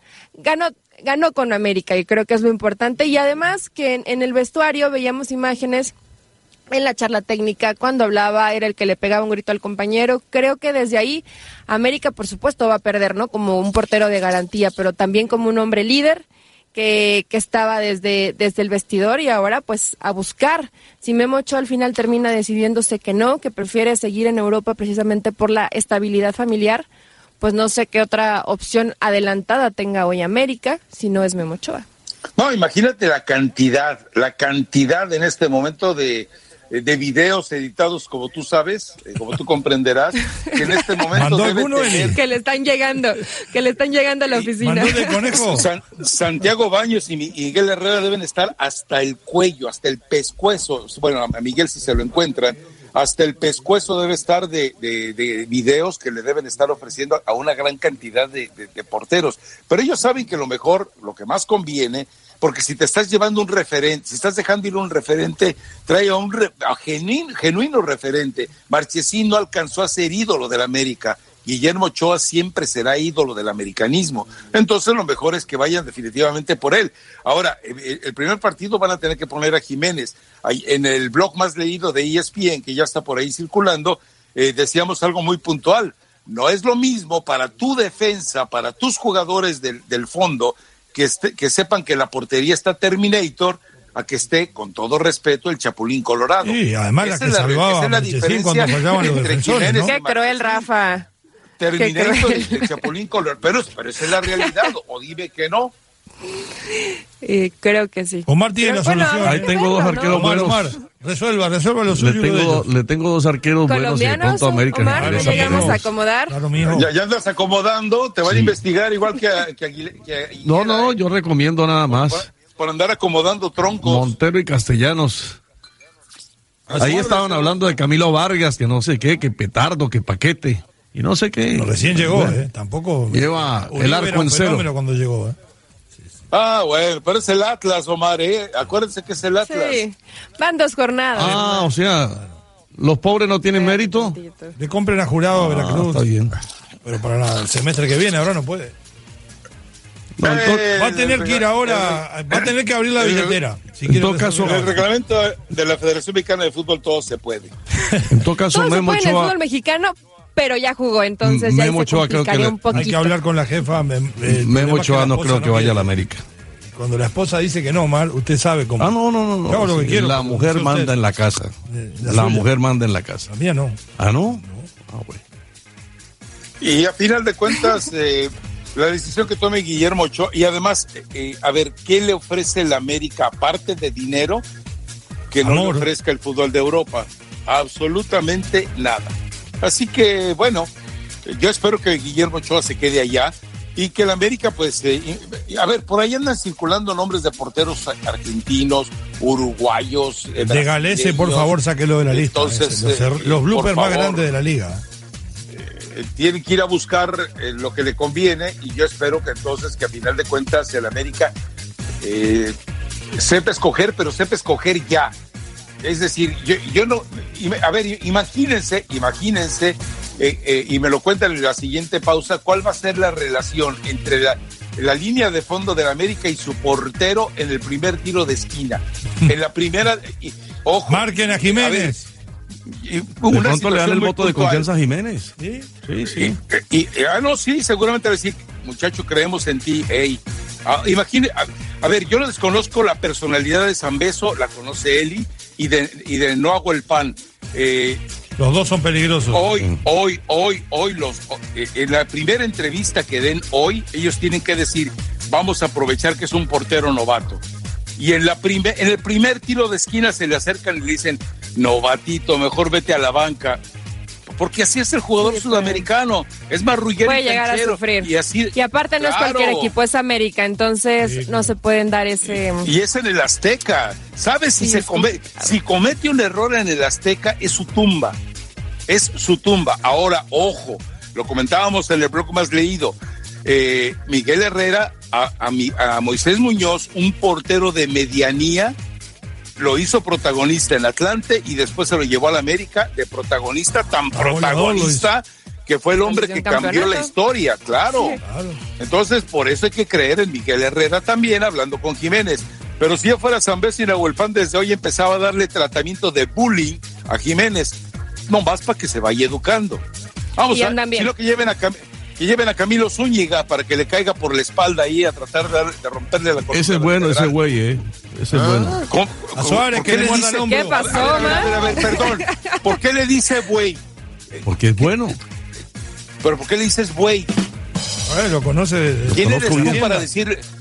ganó ganó con América y creo que es lo importante y además que en el vestuario veíamos imágenes en la charla técnica, cuando hablaba, era el que le pegaba un grito al compañero. Creo que desde ahí América, por supuesto, va a perder, ¿no? Como un portero de garantía, pero también como un hombre líder que, que estaba desde, desde el vestidor y ahora pues a buscar. Si Memo Ochoa al final termina decidiéndose que no, que prefiere seguir en Europa precisamente por la estabilidad familiar, pues no sé qué otra opción adelantada tenga hoy América si no es Memo Ochoa. No, imagínate la cantidad, la cantidad en este momento de, de videos editados, como tú sabes, eh, como tú comprenderás, que en este momento que le están llegando, que le están llegando a la oficina. Santiago Baños y Miguel Herrera deben estar hasta el cuello, hasta el pescuezo. Bueno, a Miguel si se lo encuentran, hasta el pescuezo debe estar de, de, videos que le deben estar ofreciendo a una gran cantidad de, de porteros. Pero ellos saben que lo mejor, lo que más conviene porque si te estás llevando un referente, si estás dejando ir un referente, trae a un genuino, referente. Marchesín no alcanzó a ser ídolo del América. Guillermo Ochoa siempre será ídolo del americanismo. Entonces lo mejor es que vayan definitivamente por él. Ahora, el primer partido van a tener que poner a Jiménez. En el blog más leído de ESPN, que ya está por ahí circulando, eh, decíamos algo muy puntual. No es lo mismo para tu defensa, para tus jugadores del fondo, que, que sepan que la portería está Terminator a que esté, con todo respeto, el Chapulín Colorado. Sí, además la que salvaba la diferencia cuando los defensores, ¿no? Qué cruel, Rafa. Terminator y el Chapulín Colorado. Pero, pero esa es la realidad, o dime que no. Eh, creo que sí. Omar tiene la solución. Ahí tengo dos arqueros buenos. Omar, resuelva, resuelva lo suyo. Le tengo, le tengo dos arqueros buenos y de pronto América Omar, le llegamos a acomodar. ya, ya, andas acomodando, te van a investigar igual que, a, que, No, no, yo recomiendo nada más. Por, andar acomodando troncos. Montero y Castellanos. Ahí estaban hablando de Camilo Vargas, que no sé qué, que petardo, que paquete. Y no sé qué. recién llegó, ¿eh? Tampoco. Lleva el arco en cero. cuando llegó, ¿eh? Ah, bueno, pero es el Atlas, Omar, ¿eh? Acuérdense que es el Atlas. Sí, van dos jornadas. Ah, o sea, ¿los pobres no tienen mérito? Le compren a jurado a ah, Veracruz. Está bien. Pero para el semestre que viene ahora no puede. va a tener que ir ahora, va a tener que abrir la billetera. en todo caso, el reglamento de la Federación Mexicana de Fútbol todo se puede. En todo caso, todo Memo se puede en el fútbol mexicano, pero ya jugó, entonces ya Memo se un poquito. Hay que hablar con la jefa. Eh, Memo Ochoa no creo que vaya a la América. Cuando la esposa dice que no, Mar, usted sabe cómo. Ah, no, no, no. no. lo que quiero, la mujer manda en la casa. La, mujer manda en la casa. La mía no. Ah, no. Ah, bueno. Y a final de cuentas, eh, la decisión que tome Guillermo Ochoa, y además, eh, a ver, ¿qué le ofrece la América aparte de dinero que no le ofrezca el fútbol de Europa? Absolutamente nada. Así que, bueno, yo espero que Guillermo Ochoa se quede allá y que la América, pues, eh, a ver, por ahí andan circulando nombres de porteros argentinos, uruguayos. Eh, de Galese, por favor, sáquelo de la lista. Entonces, los, er, los bloopers más grandes de la liga. Eh, tienen que ir a buscar lo que le conviene y yo espero que entonces, que a final de cuentas, el América sepa escoger, pero sepa escoger ya es decir, yo, yo no, a ver, imagínense, imagínense, eh, eh, y me lo cuentan en la siguiente pausa, cuál va a ser la relación entre la, línea de fondo de la América y su portero en el primer tiro de esquina. En la primera, ojo. Marquen a Jiménez. De pronto le dan el voto de confianza a Jiménez. Sí, sí, sí. Y, ah, no, sí, seguramente decir, muchacho, creemos en ti, hey. Ah, imagine, a ver, yo no desconozco la personalidad de San Beso, la conoce Eli, y de, y de No Hago el Pan. Eh, Los dos son peligrosos. Hoy, hoy, hoy, hoy, los, eh, en la primera entrevista que den hoy, ellos tienen que decir, vamos a aprovechar que es un portero novato. Y en, la primer, en el primer tiro de esquina se le acercan y le dicen, novatito, mejor vete a la banca. Porque así es el jugador Sí, sudamericano. Es más rullero Puede y llegar a canchero. sufrir. Y, así, Y aparte no es cualquier equipo, es América, entonces Sí, no se pueden dar ese... Y es en el Azteca. ¿Sabes? Si, se come- si comete un error en el Azteca, es su tumba. Es su tumba. Ahora, ojo, lo comentábamos en el bloque más leído. Eh, Miguel Herrera, a, a mi- a Moisés Muñoz, un portero de medianía, lo hizo protagonista en Atlante y después se lo llevó al América de protagonista, tan protagonista que fue el hombre que cambió la historia, claro. Sí. Claro. Entonces, por eso hay que creer en Miguel Herrera también, hablando con Jiménez. Pero si yo fuera San Beso y Nahuelpan desde hoy empezaba a darle tratamiento de bullying a Jiménez, no más para que se vaya educando. Vamos Y a andan bien. sino que lleven a que lleven a Camilo Zúñiga para que le caiga por la espalda ahí a tratar de, de romperle la columna Ese es bueno, ese güey, ¿eh? Ese es bueno. ¿Cómo- A Suárez, por qué le dice- nombre. ¿Qué pasó, A ver, a ver, a ver, perdón. ¿Por qué le dice güey? Porque es bueno. ¿Pero por qué le dices güey? A ver, lo conoce. de- ¿Quién eres tú bien. para decir